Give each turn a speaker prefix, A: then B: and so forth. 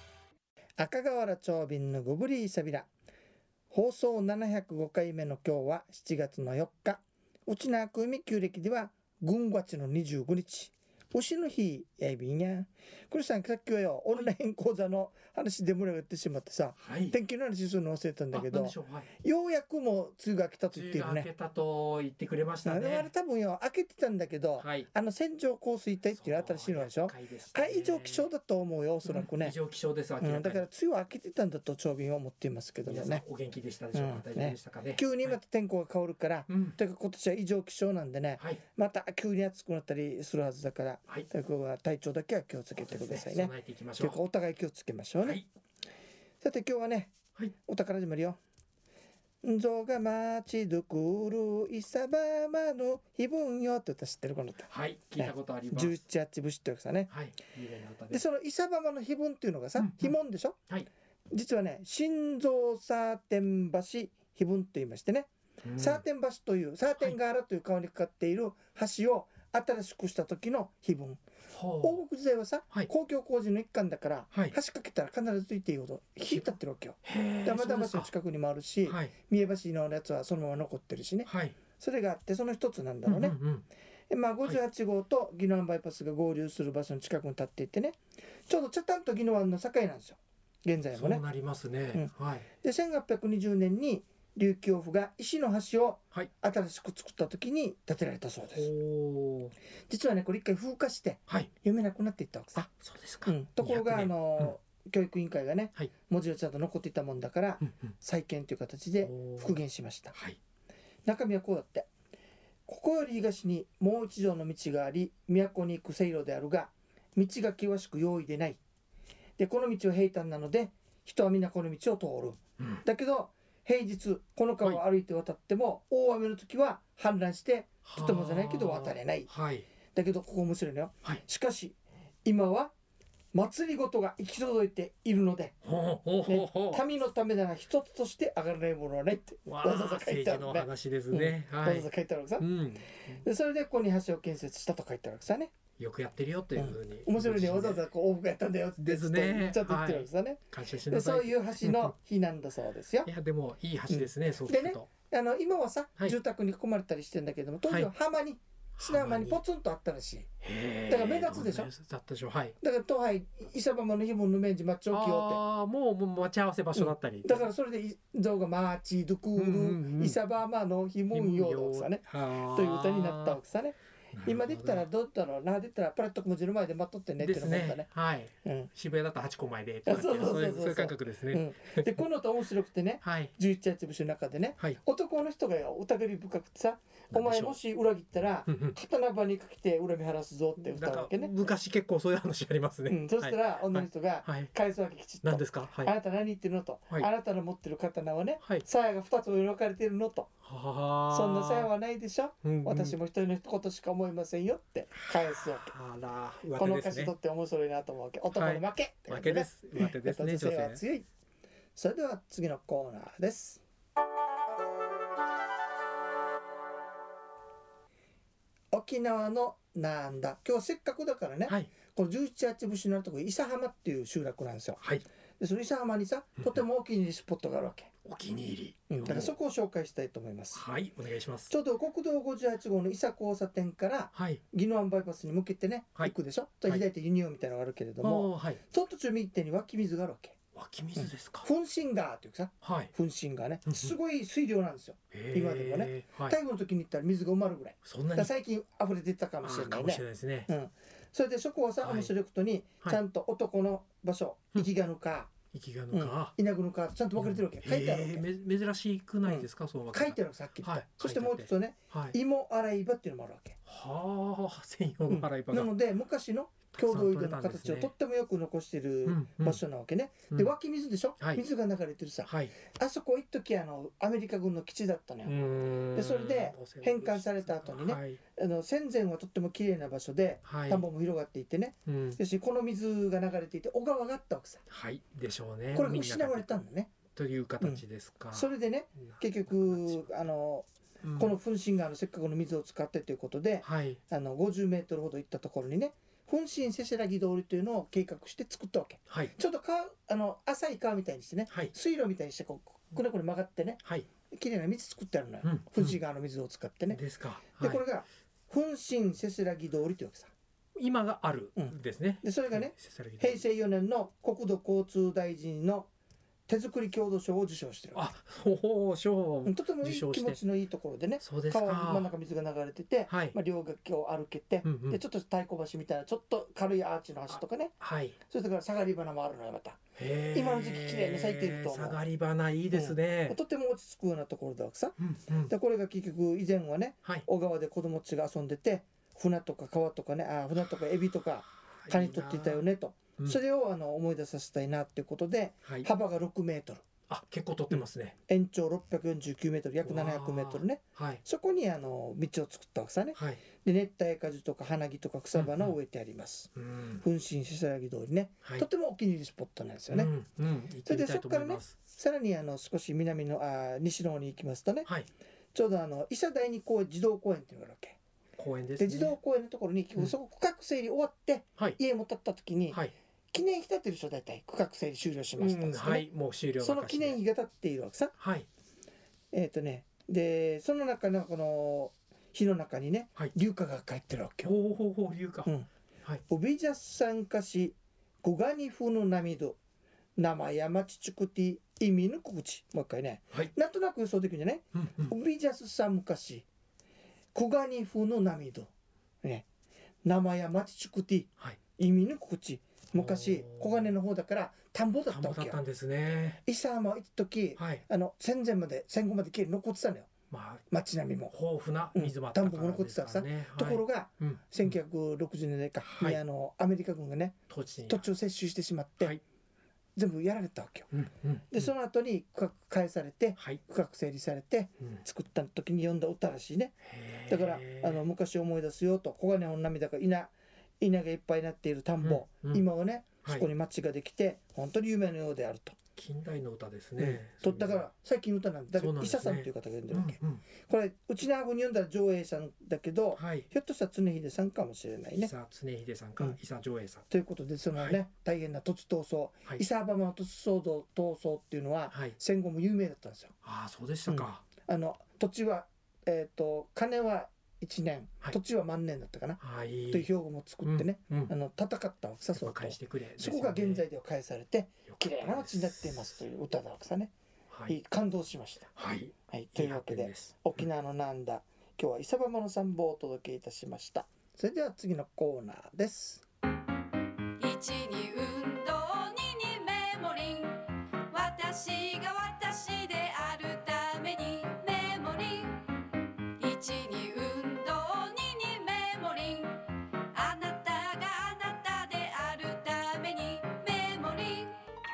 A: 赤瓦長瓶のゴブリーサビラ放送705回目の今日は7月の4日内縄久海旧暦では軍月の25日牛の日やいびんやクリスさんさっきはよオンライン講座の話で盛り上がってしまってさ
B: はい。
A: 天気の話するの忘れたんだけ
B: あ
A: ど
B: なんでしょうはい。
A: ようやくもう梅雨が来たと言
B: 梅
A: って
B: 雨
A: いる
B: が明け
A: ね
B: たと言ってくれました
A: あれあれ
B: ね。
A: 多分よ開けてたんだけど、
B: はい。
A: あの線状降水帯っていう新しいのでしょ
B: そう厄介でした
A: あ
B: ね
A: れ異常気象だと思うよおそらく
B: うん
A: ね
B: 異、常気象です。明
A: うん
B: ら
A: だ
B: かに
A: から梅雨は明けてたんだと長瓶は思っていますけども
B: 皆さん
A: ね
B: お元気でしたでしょうか。
A: うん
B: 大丈夫でしたかね。
A: 急にま
B: はい
A: た天候が変わるから、
B: うん。
A: というか今年は異常気象なんでね
B: はい。
A: また急に暑くなったりするはずだから
B: はい。
A: ということは体調だけは気をつけてくださいね
B: 備えていきまし
A: とい
B: ょ
A: うか
B: う。
A: お互い気をつけましょうね、
B: はい。
A: さて今日はね、
B: はい
A: お宝始まるよ「ぞがまちどくるいさばまのひぶんよ」って歌知ってるこの歌
B: はい。聞いたことあります。
A: 11八節というかさね
B: はい。有名な歌で。
A: ですその「いさばまの碑文」っていうのがさ
B: うんうん
A: 「碑文」でしょ、
B: はい
A: 実はね「心臓サーテン橋碑文」と言いましてね、
B: うん
A: サーテン橋というサーテン川原という川にかかっている橋を新しくした時の碑文、
B: ほ
A: 王国時代はさ、
B: はい
A: 公共工事の一環だから、
B: はい
A: 橋かけたら必ずついていいほど引いたってるわけよ。
B: う。へえ。
A: 玉
B: そう
A: 田
B: です
A: 橋の
B: か。
A: 近くにもあるし、
B: はい。
A: 三重橋のやつはそのまま残ってるしね
B: はい。
A: それがあってその一つなんだろうね、
B: うんうんうん。
A: でまあ、58号と宜野湾バイパスが合流する場所の近くに立っていてねちょうど北谷と宜野湾の境なんですよ現在
B: そ
A: も
B: う
A: ね
B: なりますね。はい。
A: で1820年に琉球王府が石の橋を
B: はい
A: 新しく作った時に建てられたそうです、
B: ほう。
A: 実はねこれ一回風化して
B: はい。
A: 読めなくなっていったわけさ
B: あ、そうです
A: う
B: か。
A: ん、ところが、
B: 200
A: あ
B: 年
A: の教育委員会がね、
B: はい
A: 文字がちゃんと残っていたもんだから
B: うんうん
A: 再建という形で
B: ほう
A: 復元しました
B: はい。
A: 中身はこうだってここより東にもう一条の道があり都に行く水路であるが道が険しく容易でないでこの道は平坦なので人は皆この道を通る
B: うん
A: だけど平日この川を歩いて渡っても、大雨の時は氾濫してとてもじゃないけど渡れない
B: はい。
A: だけどここ面白いのよ、
B: はい
A: しかし今は祭りごとが行き届いているので、
B: ほうほうほう
A: ね
B: ほう。
A: 民のためなら一つとして上がらないものはないってわ
B: わ
A: ざ
B: あ
A: わざ書いてあ
B: 政治
A: るの
B: の
A: ね、
B: 話ですね、
A: わ
B: は
A: ざわ
B: い
A: ざ、書いてあるわけさ、
B: うん、
A: でそれでここに橋を建設したと書いてあるわけさね
B: よくやってるよというふうに、
A: 面白いねわざわざこう往復やったんだよって
B: ですね
A: ちょっと言ってるわけさね、
B: 感謝し
A: で
B: なさ
A: そう
B: いい
A: いう橋の日なんだそうですよ
B: やでもいい橋ですね、そう聞くと、
A: あの今はさ、
B: はい
A: 住宅に囲まれたりしてんだけども当時は浜に、砂浜にポツンとあったらしい
B: へー
A: だから目立つでしょ
B: どんな様子だったでしょうはい
A: だから東海磯浜の日ものメンジマッチョキよっ
B: ああもうもう待ち合わせ場所だったり、
A: てだからそれでい像がマーチドゥク
B: うんうん
A: ー
B: うん
A: ル磯浜の日もんようださねと
B: と
A: いう歌になったわけさね今できたら
B: ね
A: どうだろうなできたらパラッと文字の前で待っとってねって
B: で
A: いう
B: す
A: のもあった
B: ね
A: ね
B: はい
A: うん
B: 渋谷だったら8個前で
A: あそうそうそうそう
B: とかっていそういう感覚ですね、
A: うんでこの歌面白くてね
B: はい
A: 11八部署の中でね
B: はい
A: 男の人がよ疑り深くてさ「お前もし裏切ったら
B: うんうん
A: 刀場にかけて恨み晴らすぞ」って歌
B: なん
A: うわ
B: か
A: けね、
B: 昔結構そういう話ありますね、
A: うん、そした
B: はい、
A: ら女の人が
B: はい、
A: 返すわけきちっと「
B: 何ですかは
A: あ
B: い
A: なた何言ってるの?」と「
B: はい
A: あなたの持ってる刀はね
B: はい
A: 鞘が2つも分かれてるの?」と「
B: そ
A: そんな鞘はないでしょ
B: うんうん
A: 私も一人のことしか思いませんよ」って返すわけ。
B: あら、上
A: この
B: 手で
A: 歌
B: す
A: 詞と
B: ね
A: っ。て面白いなと思うわけ男の負け、って
B: 負けで
A: ね
B: す。上手です ね、
A: やっぱ女
B: 女
A: 性は
B: 性。
A: 強いそれでは次のコーナーです沖縄のなんだ今日はせっかくだからね、
B: はい、
A: この11八節のとこ諫浜っていう集落なんですよ
B: はい、
A: でその諫浜にさとても大きいスポットがあるわけ、
B: お気に入
A: う
B: り。
A: んだからそこを紹介したいと思います
B: はい、お願いします
A: ち。ょうど国道58号の伊佐交差点から
B: はい、
A: 宜野湾バイパスに向けてね、
B: はい
A: 行くでしょと左手ユニオンみたいなのがあるけれども、
B: もう、はい、
A: ちょっと中右手に湧き水があるわけ
B: 湧き水ですか。
A: 噴水川というかさ
B: はい、
A: 噴水川ね
B: うんうん
A: すごい水量なんですよ今でも
B: ね。はい
A: 台、風の時に行ったら水が埋まるぐらい
B: そん
A: だか
B: なに。
A: ら最近溢れてったか
B: あ
A: もしれ
B: ー
A: な
B: か
A: い
B: もし
A: ね
B: れないですね
A: う。んそれでそこをさ
B: はい
A: 面白いことに
B: はい
A: ちゃんと男の場所
B: うん
A: 生きがのか
B: 息がのか。
A: 稲具のかちゃんと分かれてるわけ書いてあるわ
B: へーめ珍しくないですか、その
A: け書いて
B: る。
A: あるさっき言っ
B: は
A: た
B: い
A: そしてもう一つね
B: はい。
A: 芋洗い場っていうのもあるわけ
B: はあ、 専用
A: う
B: の
A: ん
B: 払い場
A: な
B: が。
A: ので昔の郷土井戸の形をとってもよく残して
B: う
A: る
B: んうん
A: 場所なわけね
B: うん
A: で湧き水でしょ
B: はい
A: 水が流れてるさ
B: はい。
A: あそこ一時あのアメリカ軍の基地だったのよで
B: で
A: それで返還された後にね
B: はい。
A: あの戦前はとっても綺麗な場所で
B: はい
A: 田んぼも広がっていてね、
B: うん
A: 要するにこの水が流れていて小川があったわけさ
B: はい、でしょうね。
A: これが失われたんだね
B: という形ですか。
A: それでね
B: な
A: 結局あの
B: うん
A: この噴疹があるせっかくの水を使ってということで、
B: はい
A: あの50メートルほど行ったところにね噴疹せせらぎ通りというのを計画して作ったわけ
B: はい
A: ちょっと川あの浅い川みたいにしてね
B: はい
A: 水路みたいにしてこうくねくね曲がってね
B: はい、
A: 綺麗な道作ってあるのよ、
B: うん
A: 富士川の水を使ってね、
B: ですか。
A: で
B: はい
A: これが噴疹せせらぎ通りというわけさ
B: 今がある
A: うん
B: ですね。
A: でそれがね、
B: うん
A: 平。成4年の国土交通大臣の手作り郷土賞を受賞してるわ
B: あ、おお、賞
A: けうんとてもい
B: 受
A: い
B: 賞
A: 気
B: し
A: 持
B: て
A: ちのいいところでね
B: そうです
A: 川の真ん
B: か。
A: 中水が流れてて、
B: はい
A: まあ、両崖を歩けて、
B: うんうん
A: でちょっと太鼓橋みたいなちょっと軽いアーチの橋とかね
B: はい。
A: それから下がり花もあるのよまた
B: へー
A: 今の時期綺麗に咲いていると思う
B: 下がり花いいですね。
A: とても落ち着くようなところだわけさ
B: うんうん。
A: でこれが結局以前はね
B: はい。
A: 小川で子供たちが遊んでて船とか川とかねあ船とかエビとかカニ取っていたよねと
B: うん。
A: それをあの思い出させたいなっていうことで
B: はい。
A: 幅が6メートル
B: あ、結構取ってますね。
A: 延長649メートル約700メートルね
B: はい。
A: そこにあの道を作ったわけさね
B: はい。
A: で熱帯果樹とか花木とか草花を植えてあります
B: うん。
A: 噴疹せせらぎ通りね
B: はい
A: と。てもお気に入りスポットなんですよ
B: う
A: ね
B: んうん。行ってみたいと思います。
A: さらにあの少し南のあー西の方に行きますとね
B: はい。
A: ちょうどあの伊佐第二公園児童公園っていうのがあるわけ
B: 公園です
A: で
B: ね。
A: 児童公園のところに
B: うん
A: そこ区画整理終わって
B: はい。
A: 家も建った時に
B: はい。
A: 記念碑建てる人大体区画整理終了しました
B: うんん
A: ですよね
B: はい。もう終了
A: その記念
B: 日。
A: 碑が建っているわけさ
B: はい。
A: えっ、とねでその中のこの火の中にね、
B: はい
A: 硫化が入ってるわけよ。
B: ほうほうほう、いうか
A: う。ん
B: はい。
A: オビジャス参加しゴガニフの涙生山ちちくて意味の告知もう一回ね
B: はい。
A: なんとなく予想できるんじゃない
B: うんうん
A: オビジャス参加しゴガニフの涙ね生山ちちくて
B: はい。
A: 意味の告知昔
B: おー
A: 小金の方だから田んぼだ
B: 田
A: っ
B: ん
A: た
B: ぼ
A: わ
B: だ
A: け
B: ったん
A: よ
B: ですね。
A: 伊佐も一時
B: はい。
A: あの戦前まで戦後まできれいに残ってたのよ
B: まあ、
A: 街並みも、
B: 豊富な水もあった
A: うん田んぼも残ってたさ
B: ね。
A: ところが
B: が、うん
A: 1960年代か、
B: はい
A: にあのアメリカ軍がね
B: 土地に。
A: 土地を接収してしまって、
B: はい
A: 全部やられたわけよ
B: うんうん。
A: でそ
B: の。
A: の後に区画返されて
B: はい。
A: 区画整理されて
B: うん
A: 作った時に読んだ歌らしいね
B: へー
A: だからあの昔を思い出すよと黄金の涙が稲稲がいっぱいになっている田んぼ、
B: うんうん
A: 今はね
B: はい
A: そこに町ができて、本当に夢のようであると、
B: 近代の歌ですね。
A: とだから最近の歌なんだけ
B: そう
A: ど、
B: なん
A: 伊
B: ですね
A: 佐さんという方が読んでるわけ、
B: うんうん
A: これうちなふに読んだら上映さんだけど、
B: はい。
A: ひょっとしたら常秀さんかもしれない
B: 伊
A: ね。
B: 佐恒秀さんか
A: うん、
B: 伊佐上映さん。
A: ということでそのね、大変な土地闘争
B: はい
A: 伊。佐浜の土地騒動闘争っていうのは
B: はい。
A: 戦後も有名だったんですよ。
B: ああ、そうでしたか。
A: あの土地は、えー、と金は1年、
B: はい
A: 土地は万年だったかな、
B: はい。
A: という標語も作ってね、
B: うん。うん。
A: あの戦ったわけさ
B: やっ
A: そう
B: ぱ返してくれです
A: そ
B: よ
A: こ
B: ね。
A: が現在では返されて
B: よか
A: 綺
B: ったです。
A: 麗な街になっていますという歌だわけさね、
B: はい
A: い
B: い。
A: 感動しました。
B: はい。
A: はい、というわけ
B: いい発見。
A: です沖縄のなんだ今日は伊佐浜の参謀をお届けいたしましたそれでは次のコーナーです
C: 一に運動二にメモリン私が私であるためにメモリン一に運動二にメモリンあなたがあなたであるためにメモリン
D: One, two,